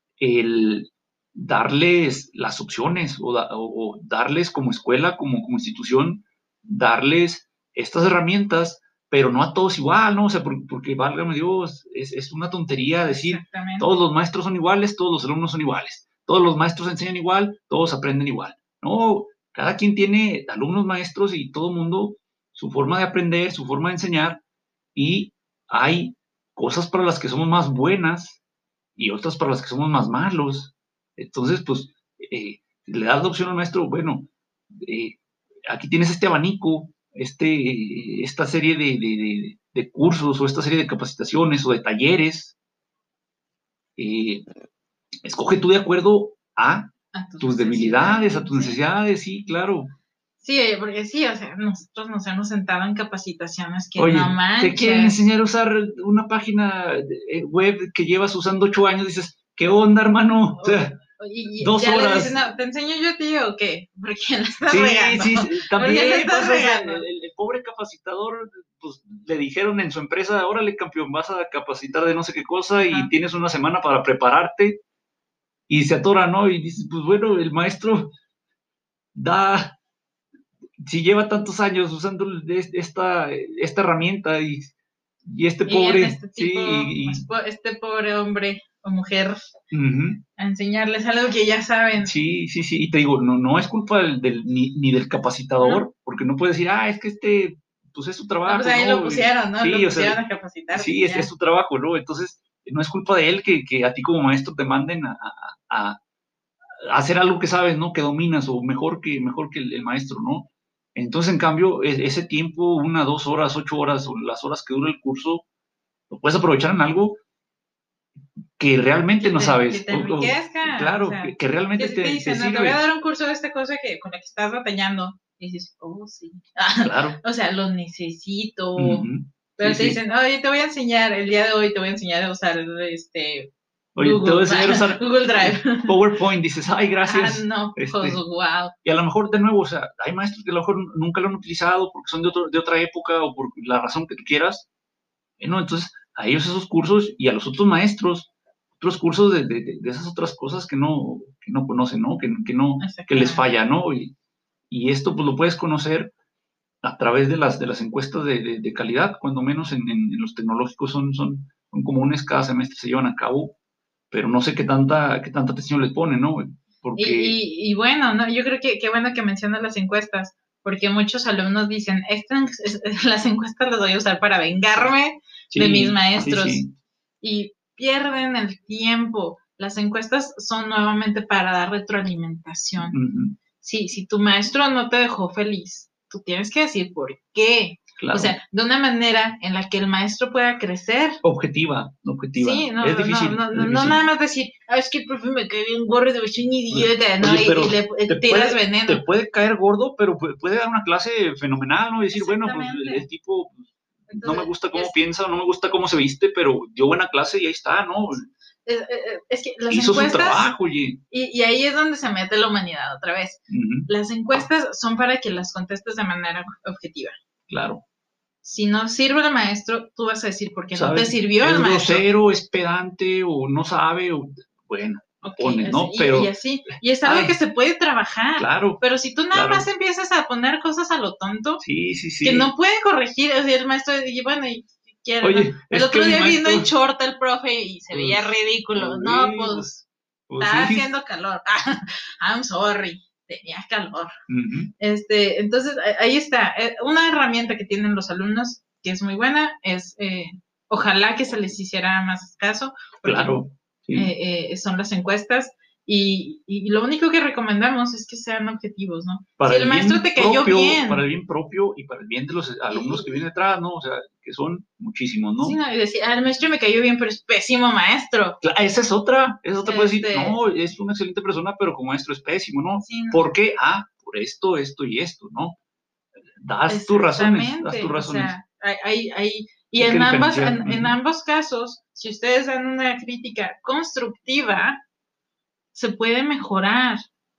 el darles las opciones o, darles como escuela, como, como, institución, darles estas herramientas, pero no a todos igual, ¿no? O sea, porque, válgame Dios, es, una tontería decir, todos los maestros son iguales, todos los alumnos son iguales, todos los maestros enseñan igual, todos aprenden igual. No, cada quien tiene alumnos, maestros y todo el mundo su forma de aprender, su forma de enseñar, y hay cosas para las que somos más buenas y otras para las que somos más malos. Entonces, pues, eh, le das la opción al maestro, bueno, eh, aquí tienes este abanico, este, esta serie de, cursos o esta serie de capacitaciones o de talleres. Eh, escoge tú de acuerdo a, tus, debilidades, a tus necesidades, sí, claro. Sí, porque sí, o sea, nosotros nos hemos sentado en capacitaciones que no manches. Te quieren enseñar a usar una página eh, web que llevas usando ocho años, dices, ¿qué onda, hermano? O sea, dos horas. ¿te enseño yo, tío, o qué? Porque la estás sí, Sí, sí, también el, el, pobre capacitador, pues le dijeron en su empresa, órale, campeón, vas a capacitar de no sé qué cosa y tienes una semana para prepararte y se atora, ¿no? Y dices, pues bueno, el maestro da si lleva tantos años usando esta, esta herramienta y, y este pobre, este, pues, este pobre hombre o mujer a enseñarles algo que ya saben. Sí, sí, sí, y te digo, no, no es culpa del, ni, del capacitador, porque no puedes decir, ah, es que este, pues es su trabajo. pues ahí lo pusieron, ¿no? Sí, lo pusieron a capacitar. Sí, es, es, su trabajo, ¿no? Entonces, no es culpa de él que, que a ti como maestro te manden a, a, hacer algo que sabes, ¿no? Que dominas o mejor que, mejor que el maestro, ¿no? Entonces, en cambio, e, ese tiempo, una, dos horas, ocho horas, o las horas que dura el curso, lo puedes aprovechar en algo que realmente no sabes. Que te claro, que, realmente te, te, te, voy a dar un curso de esta cosa que, con la que estás batallando. Y dices, oh, sí. Claro. o sea, lo necesito. Pero te dicen, oye, te voy a enseñar, el día de hoy te voy a enseñar a usar este Oye, te voy a enseñar a usar Google Drive. PowerPoint, dices, ay, gracias. Ah, no, este, pues, wow. Y a lo mejor, de nuevo, o sea, hay maestros que a lo mejor nunca lo han utilizado porque son de, otro, de otra época o por la razón que tú quieras. ¿no? Entonces, a ellos esos cursos y a los otros maestros, otros cursos de, de, de esas otras cosas que no, que no conocen, ¿no? Que, que no, que les falla, ¿no? Y, y, esto, pues, lo puedes conocer a través de las, de las encuestas de, calidad, cuando menos en, en, en los tecnológicos son, son, son comunes, cada semestre se llevan a cabo pero no sé qué tanta, qué tanta atención les pone, ¿no? Porque... Y, y, bueno, no, yo creo que qué bueno que mencionas las encuestas, porque muchos alumnos dicen, estas, las encuestas las voy a usar para vengarme de mis maestros. y pierden el tiempo. Las encuestas son nuevamente para dar retroalimentación. Sí, si tu maestro no te dejó feliz, tú tienes que decir por qué. Claro. O sea, de una manera en la que el maestro pueda crecer. objetiva, objetiva. Sí, no, es difícil. no, es no, no nada más decir, ah, es que el profe me cae bien gordo, es un idiota, ¿no? Oye, Y- pero y, le te tiras puede- veneno. Te puede caer gordo, pero pu- puede dar una clase fenomenal, ¿no? Y decir, bueno, pues el tipo no me gusta cómo es- piensa, no me gusta cómo se viste, pero dio buena clase y ahí está, ¿no? Es, es- es que las Hizo su trabajo, oye. y, y ahí es donde se mete la humanidad otra vez. Las encuestas son para que las contestes de manera objetiva. claro. Si no sirve el maestro, tú vas a decir por qué no te sirvió es el maestro. grosero, es pedante, o no sabe, o bueno, Ok, pones, ¿no? así- Pero- y así. Y es algo Ay. que se puede trabajar. claro, Pero si tú nada Claro. más empiezas a poner cosas a lo tonto, sí, sí, sí. que no pueden corregir, o sea, el maestro, y bueno, y quiere, Oye, ¿no? El otro día vino en short el profe y se Pues, veía ridículo. pues, no, pues, Pues está sí. haciendo calor. I'm sorry, tenía calor. Este, entonces, ahí está. Eh, Una herramienta que tienen los alumnos, que es muy buena, es, eh, ojalá que se les hiciera más caso. Claro. Sí. eh, eh, son las encuestas. Y, y lo único que recomendamos es que sean objetivos, ¿no? para si el maestro bien te cayó propio, bien. Para el bien propio y para el bien de los alumnos que vienen detrás, ¿no? O sea, que son muchísimos, ¿no? Sí, no, y decir, ah, el maestro me cayó bien, pero es pésimo maestro. Cla- Esa es otra, esa otra puede decir, Este- no, es una excelente persona, pero como maestro es pésimo, ¿no? Sí, no. ¿Por qué? Ah, por esto, esto y esto, ¿no? Das tus razones, das tus o razones. sea, hay, hay- hay- y en ambas, en, en ambos casos, si ustedes dan una crítica constructiva, se puede mejorar.